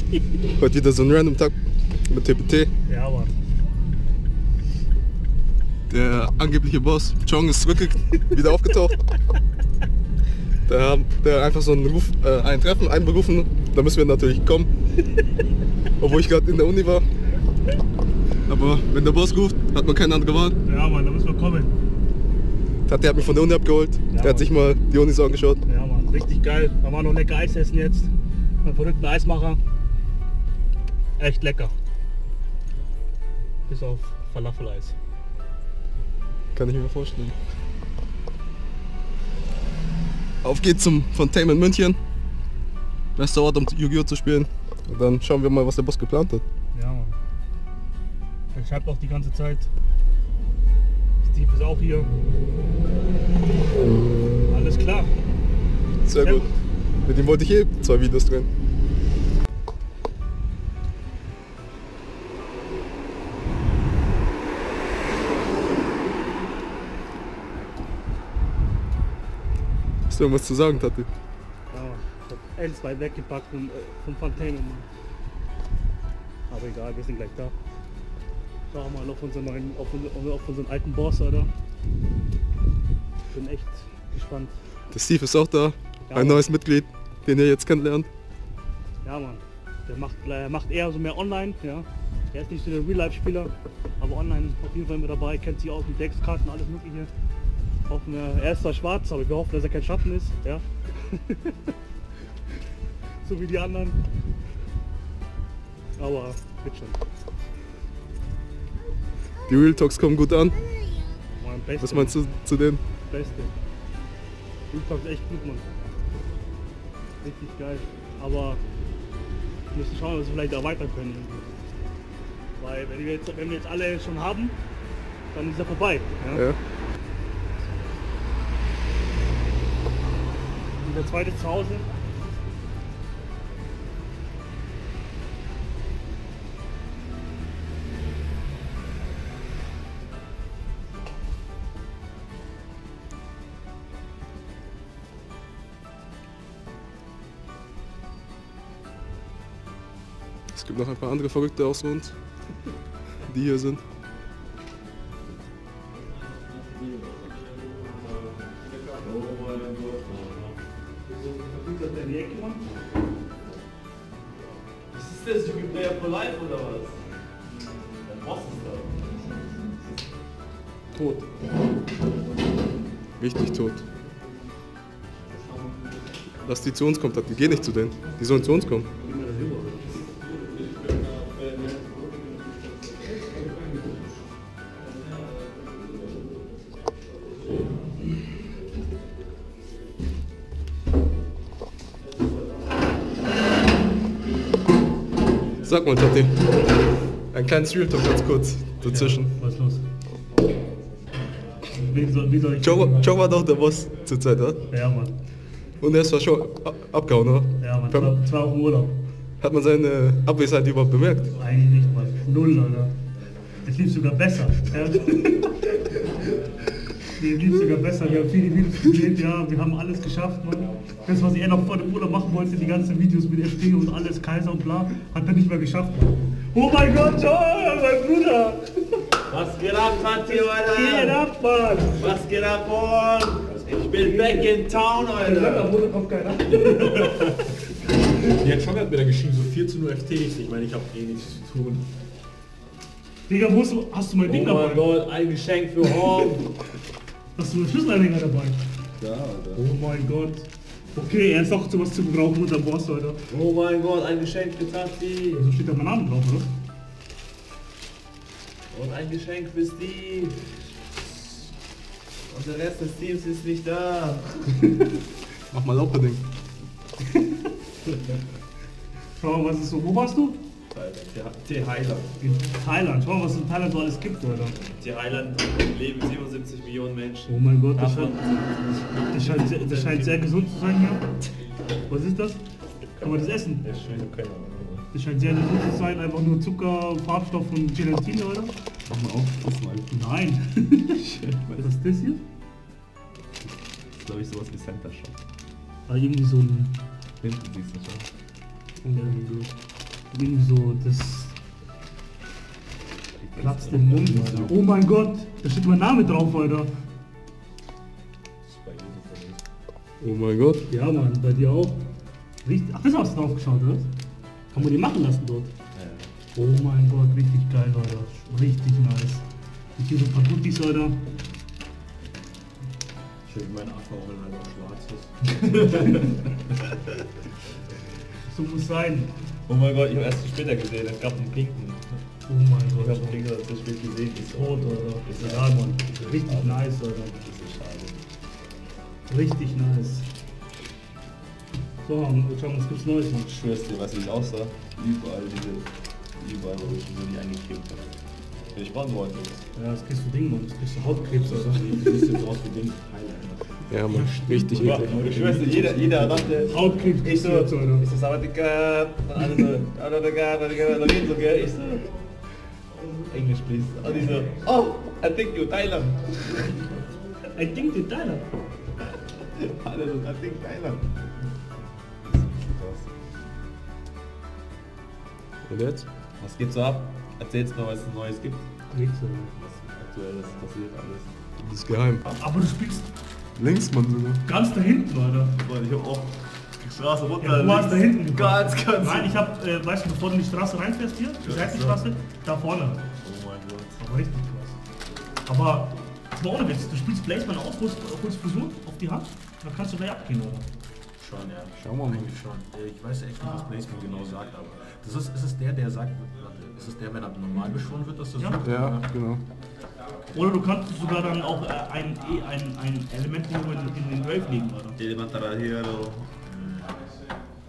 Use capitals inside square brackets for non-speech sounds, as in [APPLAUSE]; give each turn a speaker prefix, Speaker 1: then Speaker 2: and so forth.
Speaker 1: Heute wieder so ein random Tag mit TPT.
Speaker 2: Ja, Mann.
Speaker 1: Der angebliche Boss, Chong, ist zurück, wieder aufgetaucht. Der, haben- der einfach so einen Ruf, äh, ein Treffen einberufen. Da müssen wir natürlich kommen. Obwohl ich gerade in der Uni war. Aber wenn der Boss ruft, hat man keine andere Wahl.
Speaker 2: Ja, Mann, da müssen wir kommen.
Speaker 1: Der hat mich von der Uni abgeholt.
Speaker 2: Ja,
Speaker 1: der hat sich mal die Uni so angeschaut.
Speaker 2: Richtig geil. Da war noch lecker Eis essen jetzt. Mein verrückten Eismacher. Echt lecker. Bis auf Falafel-Eis.
Speaker 1: Kann ich mir vorstellen. Auf geht's zum Fontainebleau München. Bester Ort, um Yu-Gi-Oh! zu spielen. Und dann schauen wir mal, was der Boss geplant hat.
Speaker 2: Ja, Mann. Er schreibt auch die ganze Zeit. Steve ist auch hier. Alles klar.
Speaker 1: Sehr gut. Mit ihm wollte ich eh zwei Videos drehen. Hast du irgendwas zu sagen, Tati?
Speaker 2: Ja, Mann. Ich hab L2 weggepackt vom, äh, vom Fontaine. Aber egal, wir sind gleich da. Schauen wir mal auf unseren neuen, auf, auf unseren alten Boss, oder? Bin echt gespannt.
Speaker 1: Der Steve ist auch da.
Speaker 2: Ja,
Speaker 1: ein
Speaker 2: Mann.
Speaker 1: neues Mitglied, den ihr jetzt kennenlernt.
Speaker 2: Ja, Mann. Der macht, er macht eher so mehr online, ja. Er ist nicht so der Real-Life-Spieler, aber online auf jeden Fall mit dabei, kennt sich aus mit Deckskarten, alles mögliche. Hoffen wir, er ist zwar schwarz, aber wir hoffen, dass er kein Schatten ist, ja. [LAUGHS] so wie die anderen. Aber wird schon.
Speaker 1: Die Real Talks kommen gut an.
Speaker 2: Beste.
Speaker 1: Was meinst du zu denen?
Speaker 2: Beste. Real ist echt gut, Mann. Richtig geil. Aber wir müssen schauen, was wir vielleicht erweitern können. Weil wenn wir, jetzt, wenn wir jetzt alle schon haben, dann ist er vorbei. Ja?
Speaker 1: Ja.
Speaker 2: Und der zweite zu Hause.
Speaker 1: Gibt noch ein paar andere Verrückte außer uns, die hier sind.
Speaker 3: Was ist das, Yugi Player for Life oder was? Dein Boss ist da.
Speaker 1: Tot. Richtig tot. Lass die zu uns kommen, die gehen nicht zu denen. Die sollen zu uns kommen. Sag mal, Tati. Ein kleines Real Talk ganz kurz dazwischen.
Speaker 2: Was ist los? Wie soll, wie soll ich.
Speaker 1: Joe, Joe war doch der Boss zur Zeit, oder?
Speaker 2: Ja, Mann.
Speaker 1: Und er ist zwar schon abgehauen, oder?
Speaker 2: Ja, Mann. Zwei, zwei Wochen Urlaub.
Speaker 1: Hat man seine Abwesenheit überhaupt bemerkt?
Speaker 2: Eigentlich nicht, Mann. Null, Alter. Das lief sogar besser. Ja. [LAUGHS] Nee, lief sogar besser. Wir haben viele Videos gedreht, ja, wir haben alles geschafft, Mann. Das, was er noch vor dem Urlaub machen wollte, die ganzen Videos mit FP und alles, Kaiser und bla, hat er nicht mehr geschafft. Oh mein Gott, Joel, mein Bruder!
Speaker 3: Was geht ab,
Speaker 2: Geht
Speaker 3: Alter?
Speaker 2: ab, Mann!
Speaker 3: Was geht ab, Mann? Ich bin back in town, Alter.
Speaker 2: Bruder kommt keiner.
Speaker 4: Ja, John hat mir dann geschrieben, so 14 Uhr FT. Ich meine, ich habe eh nichts zu tun.
Speaker 2: Digga, wo hast du, hast du mein
Speaker 3: Oh
Speaker 2: Ding
Speaker 3: mein
Speaker 2: dabei?
Speaker 3: Gott, ein Geschenk für Horn.
Speaker 2: Hast du einen Schlüsselanhänger dabei?
Speaker 4: Ja, Alter.
Speaker 2: Oh mein Gott. Okay, er ist doch sowas zu gebrauchen, unser Boss, Alter.
Speaker 3: Oh mein Gott, ein Geschenk für Tati.
Speaker 2: So steht da mein Name drauf, oder?
Speaker 3: Und ein Geschenk für Steve. Und der Rest des Teams ist nicht da.
Speaker 1: Mach mal Opening.
Speaker 2: Schau mal, was ist so. Wo warst du?
Speaker 3: T-Highland.
Speaker 2: In Thailand. Schau mal, was es in Thailand so alles gibt, Alter.
Speaker 3: T-Highland leben 77 Millionen Menschen.
Speaker 2: Oh mein Gott, das scheint, das scheint, sehr, das scheint sehr gesund zu sein hier. Was ist das? Kann man das essen?
Speaker 4: Ist schön, keine Ahnung.
Speaker 2: Das scheint sehr gesund zu sein. Einfach nur Zucker, Farbstoff und Gelatine, oder?
Speaker 4: Mach mal auf, das mal.
Speaker 2: Nein. [LAUGHS] Was ist das hier?
Speaker 4: Das ist glaube ich sowas wie Center Shop.
Speaker 2: Ah, irgendwie so ein
Speaker 3: Hinten siehst du schon.
Speaker 2: Und irgendwie, irgendwie so das platzt im Mund, Alter. Oh mein Gott, da steht mein Name drauf, Alter.
Speaker 1: Oh mein Gott.
Speaker 2: Ja, Mann, bei dir auch. Richtig, ach, das hast du drauf geschaut, oder? Kann man die machen lassen dort?
Speaker 3: Ja.
Speaker 2: Oh mein Gott, richtig geil, Alter. Richtig nice. Und hier so ein paar Goodies, Alter.
Speaker 4: Schön, wie mein Afro-Rollen halt auch schwarz ist. [LAUGHS]
Speaker 2: So muss sein.
Speaker 3: Oh mein Gott, ich habe erst später gesehen, es gab einen pinken.
Speaker 2: Oh mein
Speaker 3: Ich
Speaker 2: Gott.
Speaker 3: habe einen pinken zu spät gesehen. Ich so,
Speaker 2: Tot, Alter.
Speaker 3: Ist das
Speaker 2: Ja, Mann. Richtig nice, Alter.
Speaker 3: Das ist schade.
Speaker 2: Richtig nice. So, schauen wir, was gibt's Neues noch?
Speaker 3: Ich schwör's dir, was ich aussah. Überall diese, überall, wo ich nur die eingeklebt habe. Ich Spannbeutel.
Speaker 2: Ja, das kriegst du Ding, Mann. Das kriegst du Hautkrebs, Alter.
Speaker 4: Du siehst jetzt aus wie Ding. Thailand.
Speaker 1: Ja. Richtig
Speaker 3: Ja,
Speaker 1: eklig.
Speaker 3: ich schwör's dir, jeder, jeder dachte,
Speaker 2: Hautkrebs
Speaker 3: ich so, ich so, Sawadika, und alle so, da reden so, gell, ich so, Englisch, please. Und die so, oh, I think you, Thailand.
Speaker 2: I think the deiner.
Speaker 3: Alle so, I think Thailand.
Speaker 1: Und jetzt?
Speaker 3: Was geht so ab? Erzähl's mal, was es Neues gibt.
Speaker 2: Nichts, Alter.
Speaker 3: Was aktuelles passiert alles.
Speaker 1: Das ist geheim.
Speaker 2: Aber du spielst
Speaker 1: Links, Mann, sogar.
Speaker 2: ganz da hinten, Alter.
Speaker 3: Mann, ich hab auch die Straße runter.
Speaker 2: Ja, du hast da hinten gekommen.
Speaker 3: Ganz, ganz.
Speaker 2: Nein, ich hab, äh, weißt du, bevor du in die Straße reinfährst hier, die
Speaker 3: Ja,
Speaker 2: Seitenstraße, da vorne.
Speaker 3: Oh mein Gott.
Speaker 2: Aber richtig krass. Aber, das war ohne Witz, du spielst Blazeman aus, holst, holst Frisur auf die Hand, dann kannst du gleich abgehen, oder?
Speaker 4: Schon, ja.
Speaker 1: Schau mal, Mann.
Speaker 4: Eigentlich schon. Ich weiß echt nicht, was Blazeman genau sagt, aber. Das ist, ist es der, der sagt, warte, ist es der, wenn er normal beschworen wird, dass das
Speaker 2: Ja.
Speaker 1: Ja, genau.
Speaker 2: Oder du kannst sogar dann auch äh, ein, eh, ein, ein Element irgendwo in, in den Grave legen, oder?
Speaker 3: Hero.